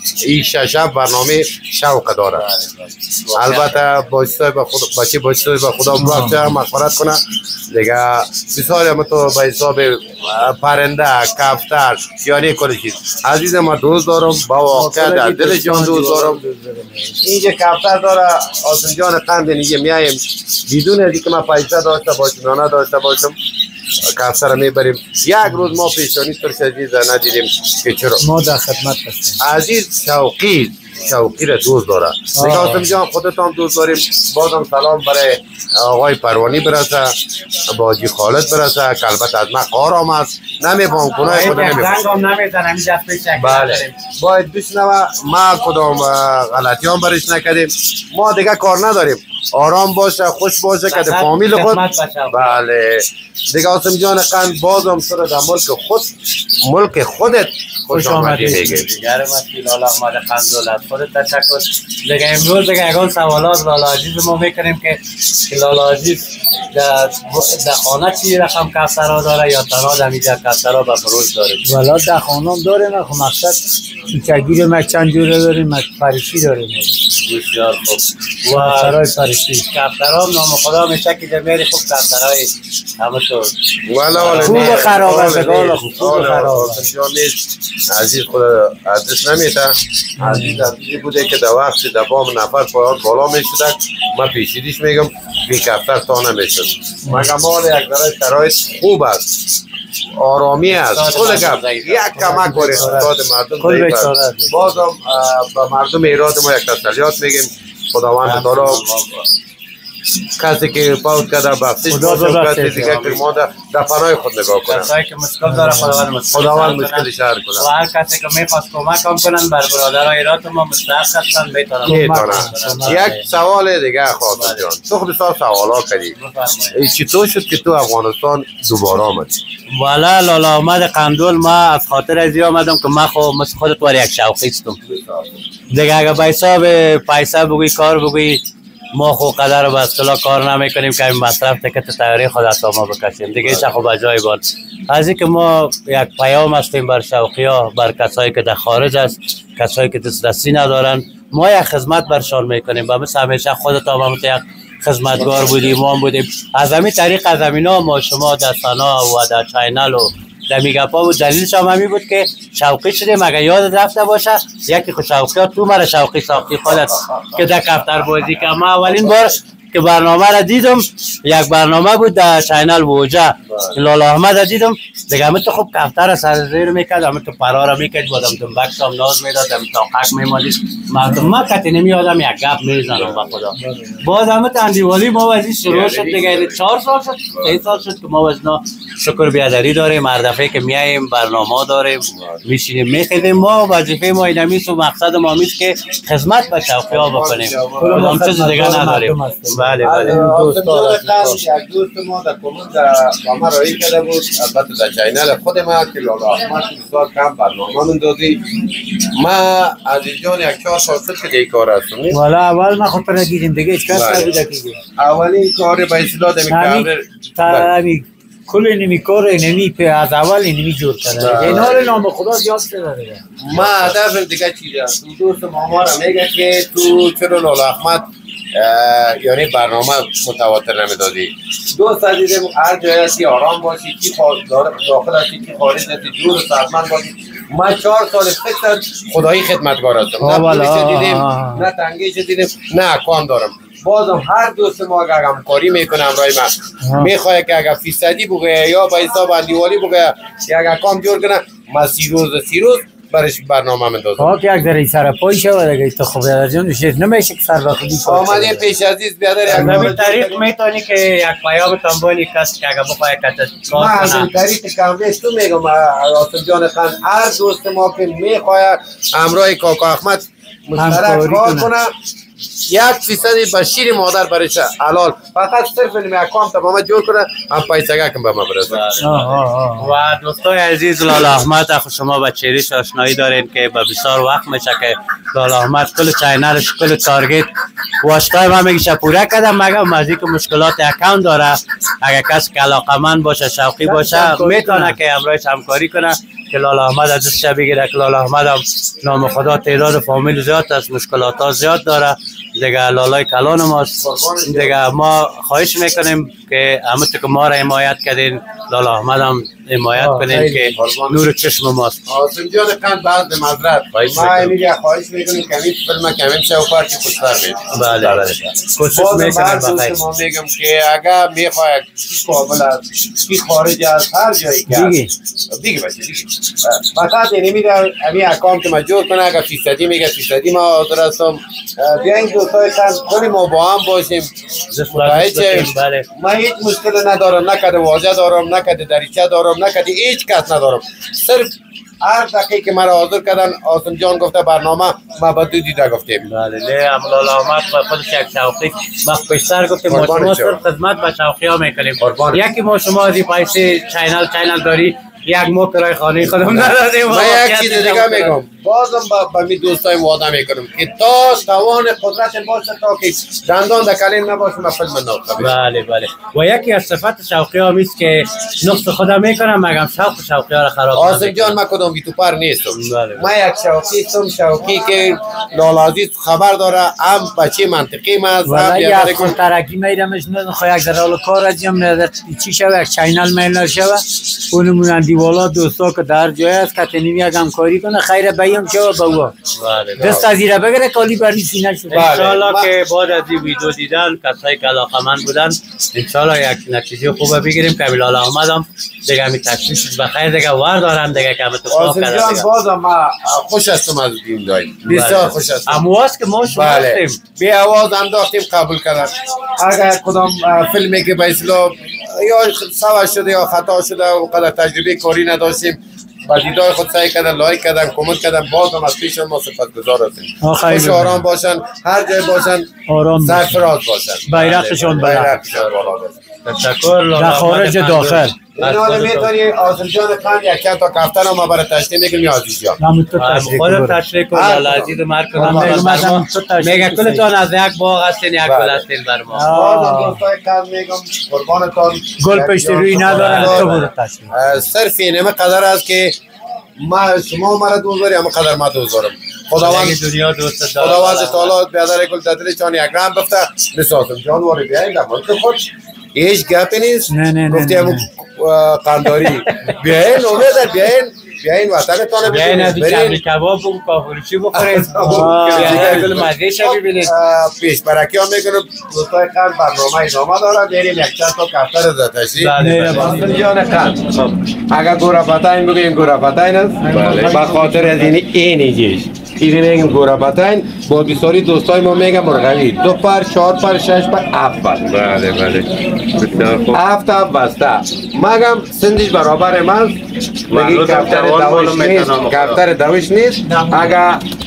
این شش برنامه شوق داره. البته باشی به خدا بچه باشی به خدا بخشه مغفرت کنه دیگه بسیاری هم تو به حساب پرنده کفتر یعنی کل چیز. عزیز ما دوست دارم با واقع در دل جان دوست دارم. اینجا کفتر داره آسان جان قند اینجا میایم. بدون از که من پیسه داشته باشم یا نداشته باشم کفتر می‌بریم. یک روز ما پیشانی ترش عزیز ندیدیم که چرا. ما در خدمت هستیم. عزیز شوقی. شوقی را دوست داره. آسم جان خودت هم دوست داریم. بازم سلام برای آقای پروانی برسه با حاجی خالد برسه البته از من قارم است. نمیفهم کنه خود پیش بله. باید بشنوه ما کدام اه، غلطی هم برش نکردیم. ما دیگه کار نداریم. آرام باشه خوش باشه که فامیل خود. بله. دیگه آسم جان قند بازم سر در ملک خود ملک خودت خوش آمدی. میگه دیگر لالا احمد از خودت تشکر دیگه امروز دیگه یکان سوالات لالا عزیز ما می‌کنیم که که لالا عزیز در در خانه چی رقم کفترها داره یا تنها در اینجا کفترها به فروش داره؟ والا در خانم داریم خب مقصد چگیر ما چند جوره داریم ما فرشی داریم. بسیار خوب. و سرای فرشی کفترها هم نام خدا میشه که جمیری خوب کفترهای همه طور والا والا خوب نه. خراب است، نه. خوب والا خراب نیست. عزیز خود عزیز نمیته عزیز عزیزی بوده که در وقتی در بام نفر پایان بالا می‌شده من پیشیدیش میگم بی کفتر تا نمی‌شد مگه مال یک ذره شرایط خوب است. آرامی است. ضعیف یک. کمک بر اقتصاد مردم. بازم به مردم ایراد ما یک تسلیات میگیم. خداوند تعالی کسی که فوت کرده بخشش خدا و کسی. دیگه که ما در پناه خود نگاه کنه کسایی که مشکل داره خداوند مشکل خداوند. مشکل شهر و کنه هر کسی که می‌خواست کمک هم کنن بر برادرای ایرات ما مستحق هستن می‌تونن یک سوال دیگه خواستم جان. تو خود بسیار سوالا کردی. چطور شد که تو افغانستان دوباره آمدی؟ والا لالا آمد قندول ما از خاطر ازی آمدم که من خب مثل خودت وار یک شوقیستم دیگه اگه به حساب پیسه بگوی کار بگوی ما خو قدر به اصطلاح کار نمی‌کنیم که این مصرف تکت تغییری خود از ما بکشیم. دیگه ایش خب جای بان از اینکه ما یک پیام هستیم بر شوقی ها بر کسایی که در خارج است کسایی که دسترسی ندارن ما یک خدمت برشان می‌کنیم. و مثل همیشه خودت هم یک خدمتگار بودیم ما بودیم از همین طریق از همین ما شما در سنا و در چینل و در میگپا بود. دلیلش هم همین بود که شوقی شدیم اگه یاد رفته باشه؟ یکی خود شوقی تو مرا شوقی ساختی خودت که در کفتر بازی که ما اولین بار که برنامه را دیدم یک برنامه بود در چینل بوجه. لالا احمد را دیدم. دیگه همه تو خوب کفتر را سر زیر می‌کرد همه تو پرا را می‌کرد بادم دنبکس هم ناز می‌داد هم تاقک میمادید مردم ما کتی نمیادم یک گپ می‌زنم با خدا. باز همه تندیوالی ما وزی شروع شد دیگه یعنی چهار سال شد سه سال شد که ما وزنا شکر بیادری داریم. هر دفعه که میاییم برنامه داریم. میشینیم میخیدیم ما وظیفه ما این همیست و مقصد ما همیست که خدمت به شوقی ها بکنیم کدام چیز دیگه نداریم. بله بله جان قند یک دوست ما در کمون در با ما رایی کرده بود البته در چینل خود ما که لالا احمد بسیار کم برنامه من دادی ما از اینجان یک چهار سال شد که دیگه کار هستم نیست؟ والا اول ما خود نگیریم دیگه هیچ کس. نبوده که. اولین کار به اصطلاح دمی کار کل نمی کار نمی په از اول نمی جور کرده. اینا رو نام خدا زیاد شده دیگه ما هدف دیگه چیزی هست دوست ما ما را میگه که تو چرا لالا احمد یعنی برنامه متواتر نمی‌دادی. دوست عزیزم هر جای هستی آرام باشی کی داخل هستی کی خارج هستی و صحتمند باشی. من چهار سال فکر خدایی خدمتگار هستم. نه پولیس دیدیم. نه تنگیش دیدیم نه کام دارم. بازم هر دوست ما اگر همکاری می‌کنه همراه من. می‌خواه که اگر فیصدی بگه یا به حساب اندیوالی بگه که اگر کام جور کنه من سی روز سی روز برش برنامه مندازم تا که یک ذره سر پای شود دیگه تو خب در جان دوشید نمیشه که سر به خودی کار آمده کنه. پیش عزیز بیادر یک همین طریق می‌تونی که یک پیام تنبالی کس که اگه بخواه کت ما از این طریق کمرش تو میگم آسم جان خان هر دوست ما که می‌خواه همراه کاکا احمد مشترک کار. کنه. یک فیصدی به شیر مادر برش حلال. فقط صرف این اکام تمام جور کنه. هم پیسگه کن به ما برسه. و دوستای عزیز لالا احمد اخو شما با چهرش آشنایی دارین که به بسیار وقت میشه که لالا احمد کل چینلش کل تارگت. واسطای ما میگه پوره کردم مگه مزی که مشکلات اکاونت داره. اگر کسی که علاقمند باشه شوقی باشه می‌تونه. که همراهش همکاری کنه. که لالا احمد از دستش بگیره که لالا احمد هم نام خدا تعداد فامیل زیاد است مشکلات ها زیاد داره. دیگه لالای کلان ماست. دیگه ما خواهش می‌کنیم که همونطور که ما را حمایت کردین. لالا احمد هم حمایت خیلی. که نور چشم ماست. آسم جان قند بعد خواهش ما می‌کنم. اینی خواهش می‌کنیم که این فیلم کمین شو پر که خوشتر بید بله. بله. کوشش بعد بخیر ما میگم که اگر می‌خواه کی کابل است کی خارج است هر جایی که دیگه. دیگه بچه دیگه. فقط یعنی میده همین اکانت ما جور کنه اگر فیصدی میگه فیصدی ما حاضر هستم بیاین دوستای خند کنیم ما با هم باشیم. بله. من هیچ مشکل ندارم نکده واجه دارم نکده دریچه دارم نکده هیچ کس ندارم. صرف هر دقیقه که مرا حاضر کردن آسم جان گفته برنامه ما با دو دیده گفتیم. بله نه هم لالا احمد خود- خودش یک شوقی. ما پیشتر گفتیم ما شما. صرف خدمت به شوقی ها می‌کنیم. یکی ما شما از این پیسه چینل چینل داری یک مو کرای خانه خودم ندادیم من یک چیز دیگه میگم. بازم با می دوستای وعده می‌کنم که تا توان قدرت باشه تا که دندان در کلیم نباشه من فیلم نو بله بله. و یکی از صفت شوقی ها میست که نقص خودم می‌کنم مگم شوق شوقی ها را خراب نمی‌کنم. جان من کدام ویتوپر نیستم. بله. من یک شوقی سم شوقی که لالازی خبر داره هم بچه منطقی ما است؟ هم یک کن ترکی میدمش نه خو یک در حال کار ازیم نه چی شوه؟ یک چینل میل نشوه اونمون دیوالا دوستا که در جای است که تنیم یک همکاری کنه خیر بیم شوه به او بله بله. دست از ایره بگره کالی بری سینه شده. بله. انشالله ما- که بعد از این ویدیو دیدن کسایی که علاقمند بودن انشالله یک نتیجه خوبه بگیریم. که بلال احمد هم دیگه همی تشویش بخیر دیگه ور دارن دیگه که همه اتفاق کرده دیگه. بازم من خوش هستم از دین دایی. بسیار خوش هستم. امواز که ما شما بله. هستیم. بی آواز انداختیم قبول کردن. اگر کدام فیلمی که به یا سوا شده یا خطا شده و قدر تجربه کاری نداشتیم. با دیدای خود سعی کردن لایک کردن کامنت کردن. باز هم از پیشون ما سپاسگزار هستیم. خوش و آرام باشن هر جای باشن آرام. سرفراز باشن. بیرقشان بله، بیرق. بیرقشان بالا در خارج داخل. این حالا. می‌تونی آسم جان خان یک چند تا کفتن هم ما برای تشکیل میگیم یا عزیز جان همون تو برو. تشریح کن هر لالا کدام. عزیز قربان. هم میگم میگه بسید. کلتان از یک باغ هستین یک بله. گل هستین بر ما آه. بازم دوستای کم میگم قربانتان گل پشت روی ندارن تو برو تشریف اه، صرف این همه قدر است که ما شما مرا دوست داری همه قدر ما دوست دارم خداوند دنیا دوست داره خداوند تعالی بیادر گل دادلی چون یک رم بفته نساتم جان واری در ملک خود هیچ گپی نیست؟ نه، نه، نه، گفتی همون قنداری. بیاین امید بیاین. بیاین وطنتان بیاین از این برین. کبری کباب بگو کافورچی بخورید. بیاین گل مزه شو ببینید اه، پیش برکی ها می‌کنم. دوستای قند برنامه ادامه داره بریم یک چند تا کفتر زتشی بله، بله. حسن جان قند اگر گورا پتاین بگویم گورا پتاین است. به خاطر از این این جیش. این میگم گورا پتاین با بسیاری دوستای ما میگم مرغوی دو پر چهار پر شش پر هفت پر. بله بله. بسیار خوب. هفت هفت بسته. مگم سندش برابر من. میگی روز کفتر دوش نیست. کفتر دوش نیست. اگر